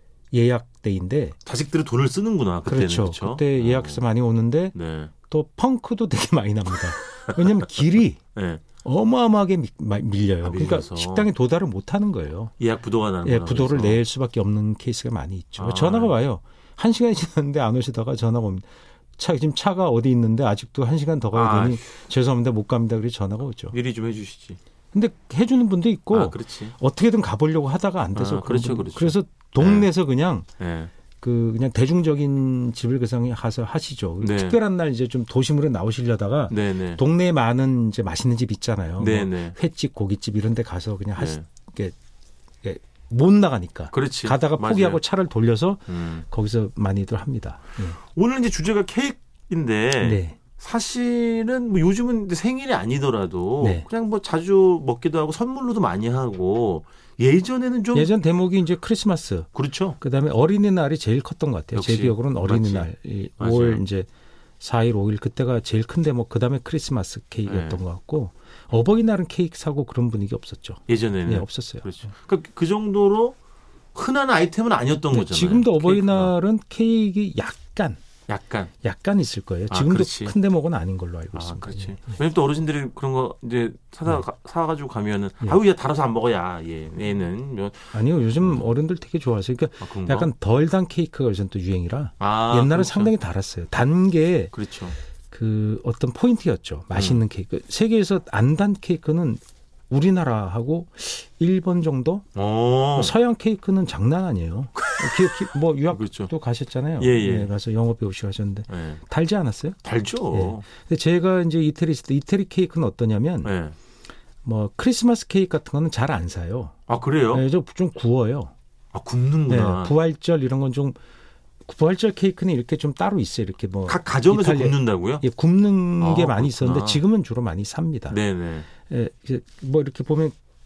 예약 데이인데 자식들이 돈을 쓰는구나 그때는 그렇죠. 그렇죠. 그때 예약해서 어. 많이 오는데 네. 또 펑크도 되게 많이 납니다. 왜냐면 길이 네. 어마어마하게 미- 마- 밀려요. 아, 그러니까 밀려서. 식당에 도달을 못 하는 거예요. 예약 부도가 나는 예, 부도를 낼 수밖에 없는 케이스가 많이 있죠. 아. 전화가 와요. 한 시간이 지났는데 안 오시다가 전화가 옵니다. 차, 지금 차가 어디 있는데 아직도 한 시간 더 가야 아, 되니 죄송합니다. 못 갑니다. 그래 전화가 오죠. 미리 좀 해주시지. 근데 해주는 분도 있고 아 그렇지. 어떻게든 가보려고 하다가 안 돼서 아, 그런 그렇죠, 분도- 그렇죠. 그래서 동네에서 그냥 네. 그 그냥 대중적인 집을 그상에 가서 하시죠. 네. 특별한 날 이제 좀 도심으로 나오시려다가 네네. 동네에 많은 이제 맛있는 집 있잖아요. 뭐 네네. 횟집, 고깃집 이런 데 가서 그냥 하시 네. 못 나가니까 그렇지. 가다가 맞아요. 포기하고 차를 돌려서 음. 거기서 많이들 합니다. 네. 오늘 이제 주제가 케이크인데 네. 사실은 뭐 요즘은 이제 생일이 아니더라도 네. 그냥 뭐 자주 먹기도 하고 선물로도 많이 하고 예전에는 좀 예전 대목이 이제 크리스마스, 그렇죠. 그다음에 어린이날이 제일 컸던 것 같아요. 제 역시. 기억으로는 어린이날 이 맞아요. 5월 이제 4일, 5일 그때가 제일 큰 대목. 그다음에 크리스마스 케이크였던 네. 것 같고 어버이날은 케이크 사고 그런 분위기 없었죠. 예전에는 네, 없었어요. 그렇죠. 그러니까 그 정도로 흔한 아이템은 아니었던 근데 거잖아요. 네, 지금도 케이크가. 어버이날은 케이크 약간 약간 약간 있을 거예요. 아, 지금도 그렇지. 큰 대목은 아닌 걸로 알고 아 있습니다. 그렇지. 예. 네. 왜냐면 또 어르신들이 그런 거 이제 사다 가- 사가지고 가면은 예. 아유 얘 달아서 안 먹어야 예, 얘 얘는 면 아니요, 음. 요즘 어른들 되게 좋아하세요. 그러니까 아, 그런 거. 약간 덜 단 케이크가 요즘 또 유행이라 아, 옛날은 그렇죠. 상당히 달았어요. 단 게 그렇죠. 그 어떤 포인트였죠. 맛있는 음. 케이크. 그 세계에서 안 단 케이크는 우리나라하고 일본 정도? 뭐 어. 서양 케이크는 장난 아니에요. 기- 기- 뭐 유학도 그렇죠. 가셨잖아요. 예, 예. 네, 가서 영어 배우시고 하셨는데 예. 달지 않았어요? 달죠. 근데 제가 이제 이태리 있을 때 이태리 케이크는 어떠냐면 예. 뭐 크리스마스 케이크 같은 거는 잘 안 사요. 아 그래요? 네, 좀- 좀 구워요. 아 네, 굽는구나. 부활절 이런 건 좀 부활절 케이크는 이렇게 좀 따로 있어요. 이렇게 뭐 각 가정에서 이탈리아- 굽는다고요? 예, 굽는 아, 게 그렇구나. 많이 있었는데 지금은 주로 많이 삽니다. 네네. 예, 이제 뭐 이렇게 보면